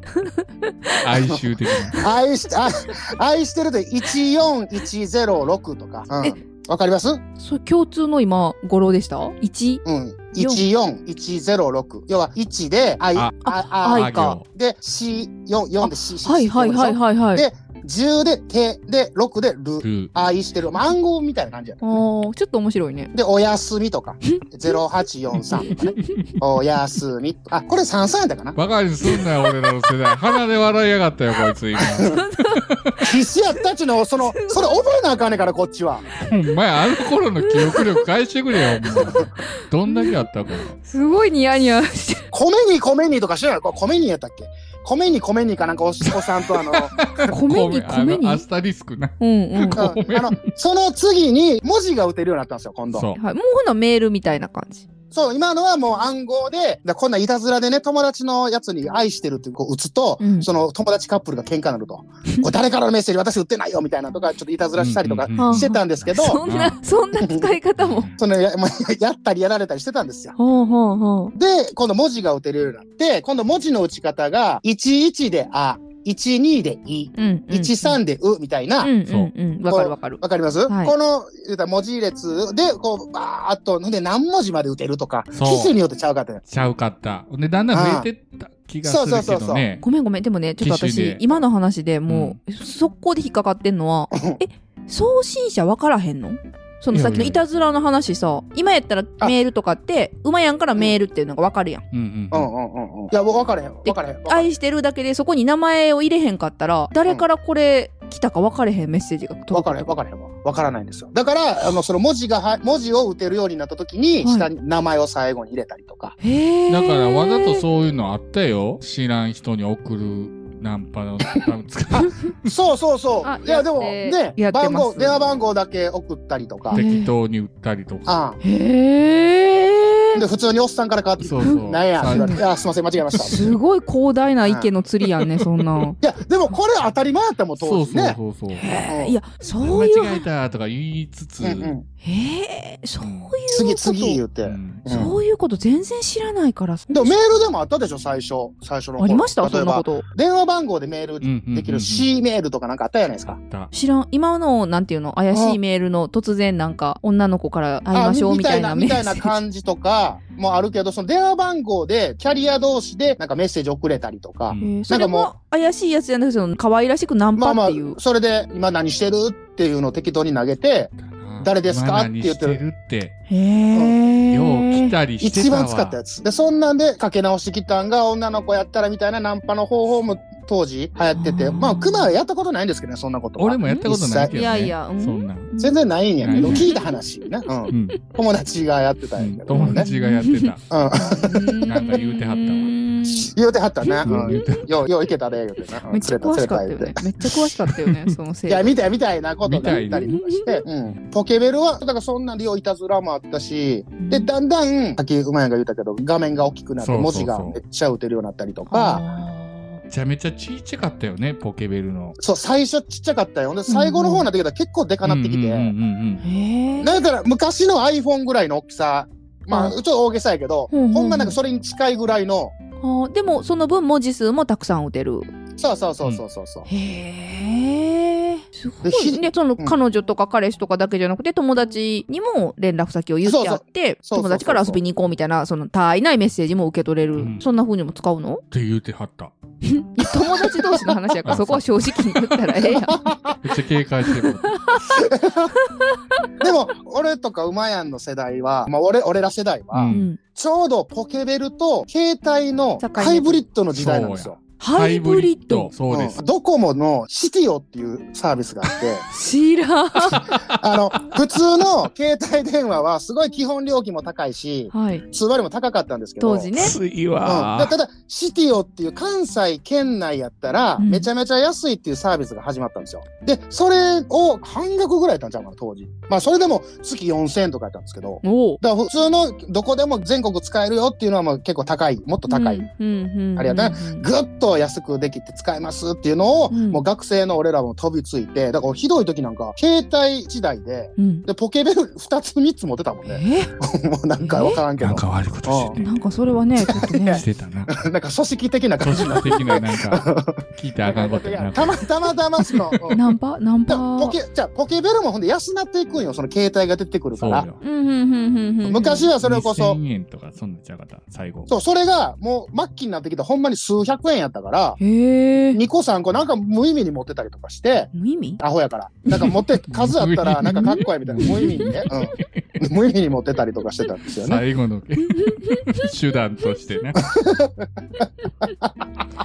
哀愁的愛し、あ愛してるで14106とか。うえん。わかりますそれ共通の今語呂でした一うん。14106。要は1で、愛、ああ、な。あ、愛か行。で、C、4、4で C、C。はいはいはいはいはいで10で手、で、6でる。ルー愛してる。まあ暗号みたいな感じやったあ。ーちょっと面白いねで、おやすみとか、0843とかね。おやすみ。あ、これ33やったかなバカにすんなよ、俺らの世代。鼻で笑いやがったよ、こいつ今。必死やったっちゅうの を、その、それ覚えなあかんねんから、こっちは。ほんまや、あの頃の記憶力返してくれよ、もう。どんだけあったこれ。すごいニヤニヤして米に米にとか知らないこれ米にやったっけ米に米にかなんかおおさん とあの、う米にあ米の、にアスタリスクな。 うんうんんあの、その次に文字が打てるようになったんですよ、今度。そう。はい、もうほなメールみたいな感じ。そう、今のはもう暗号で、だこんないたずらでね、友達のやつに愛してるってこう打つと、うんその友達カップルが喧嘩になると。これ誰からのメッセージ私打ってないよみたいなとか、ちょっといたずらしたりとかうんうんうんしてたんですけど、そんな、そんな使い方も。そのやもう やったりやられたりしてたんですよ。ほうほうほう。で、今度文字が打てるようになって、今度文字の打ち方が、11であ、12でい、うん、うん。 13でうみたいな、うんうんうん。わかるわかる。わかります、はいこの言うたら文字列で、こう、ばーっと、ほんで何文字まで打てるとか、そう機種によってちゃうかって。ちゃうかった。ほんで、だんだん増えてった気がするそうそうけそうどそうね。ごめんごめん。でもね、ちょっと機種私で、今の話でもう、速攻で引っかかってんの は、え、送信者わからへんのそのさっきのいやいやいたずらの話さ、今やったらメールとかって、馬やんからメールっていうのがわかるやん。うんううん。うんんうんうん。いや、もう分からへん。で分からへん。分からへん愛してるだけでそこに名前を入れへんかったら、誰からこれ来たかわかれへんメッセージが届く。分からへん。分からへんわ。分からないんですよ。だから、あの、その文字がは、文字を打てるようになった時はに、い下に名前を最後に入れたりとか。へーだから、わざとそういうのあったよ。知らん人に送るナン パの、多分使っそうそうそあう。いや、でも、やってねや、ってます番号、電話番号だけ送ったりとか。で適当に売ったりとか。あへあ。えで、。普通におっさんから変わってきて、そうそう。なんや、って言われていさや、すいません、間違えました。すごい広大な池の釣りやんね、そん なん。いや、でもこれ当たり前やったもん、そ当う時そうね。そうそう。へえ。いや、そういう間違えたとか言いつつ、うんうん。へえ、そういうこと。次、次言うて。うんうんそういうこと全然知らないから。でもメールでもあったでしょ、最初。最初の頃ありました例そえんなばこ、と。電話番号でメーうんうんうんうんルできる C メールとかなんかあったじゃないですか。知らん。今の、なんていうの、怪しいメールの突然なんか、女の子から会いましょうみたいなあメみッセたいーなジ。感じとかもあるけど、その電話番号でキャリア同士でなんかメッセージ送れたりとか。うんへえそれなんかも怪しいやつじゃなくて、その可愛らしくナンまパあまっあていう、。それで今何してるっていうのを適当に投げて、誰ですか今何って言ってるしてるへって。え。よう来たりして一たわ。番使ったやつ。で、そんなんでかけ直してきたんが女の子やったらみたいなナンパの方法も当時流行ってあーて、まあ、熊はやったことないんですけどね、そんなことは。俺もやったことないけど、ね。いやいやうんそんなん。全然ないんやけど、うん聞いた話ね。うんうん。友達がやってたうんやんけど友ね。達がやってた。うん。なんか言うてはったわた言うてはったね。うん言うてうん。よう、よういけたで、言うてな。めっちゃ詳しかった連よれた連れねた。めっちゃ詳しかったよ ね、そのせいいや、みたいみたいなことが言ったりとかして、みうん。ポケベルは、だからそんな利用いたずらもあったし、で、だんだん、さっきうまいが言ったけど、画面が大きくなって、そうそう文そう字がめっちゃ打てるようになったりとか、めちゃめちゃちっちゃかったよね、ポケベルの。そう、最初ちっちゃかったよ。で、最後の方になってきたら結構でかなってきうんうんて、うんへえ。だから昔の iPhone ぐらいの大きさ、まあ、うんちょっと大げさやけど、うんうんほんまなんかそれに近いぐらいの、うんあーでもその分文字数もたくさん打てるそうそうそうそうそうそう。へえすごでいひねそのうん彼女とか彼氏とかだけじゃなくて友達にも連絡先を言ってあってそうそうそうそう友達から遊びに行こうみたいなその他愛ないメッセージも受け取れる、うんそんな風にも使うのて言うてはった。友達同士の話やからそこは正直に言ったらええ やんめっちゃ警戒してる。でも、俺とか馬やんの世代は、まあ俺、俺ら世代は、ううんんちょうどポケベルと携帯の境目ハイブリッドの時代なんですよ。ハイブリッドそうですうん。ドコモのシティオっていうサービスが あって、知らんあの、普通の携帯電話はすごい基本料金も高いし、はい通話料も高かったんですけど、当時ね次うん、だただ、シティオっていう関西圏内やったら、うんめちゃめちゃ安いっていうサービスが始まったんですよ。で、それを半額ぐらいやったんちゃうかな、当時。まあ、それでも月4000円とかやったんですけど、おおだから普通のどこでも全国使えるよっていうのはまあ結構高い、もっと高い。うんうんうんありがとううんぐっと安くできて使えますっていうのを、うんもう学生の俺らも飛びついて、だからひどい時なんか、携帯時代で、うんで、ポケベル2つ3つ持ってたもんね。え もうなんかわからんけなどん。か悪いことしてなんかそれはね ちょっといねやしてたな。なんか組織的な感組じにな織って。的ななんか、聞いてあかんことやな。たまたまたま その、うんナンパナンだパからポケ、じゃあポケベルもほんで安なっていくんよ、その携帯が出てくるそかうら。よ。うんうんうんうんうん昔はそれこそ、 2000円とか、そんなんちゃうかった、最後。そう、それがもう末期になってきて、ほんまに数百円やったから、へえ2個3個なんか無意味に持ってたりとかして、無意味アホやから。なんか持って、数あった らなんかかっこいいみたいな、無意味にね。うん。無意味に持ってたりとかしてたんですよね。最後の 手段としてね。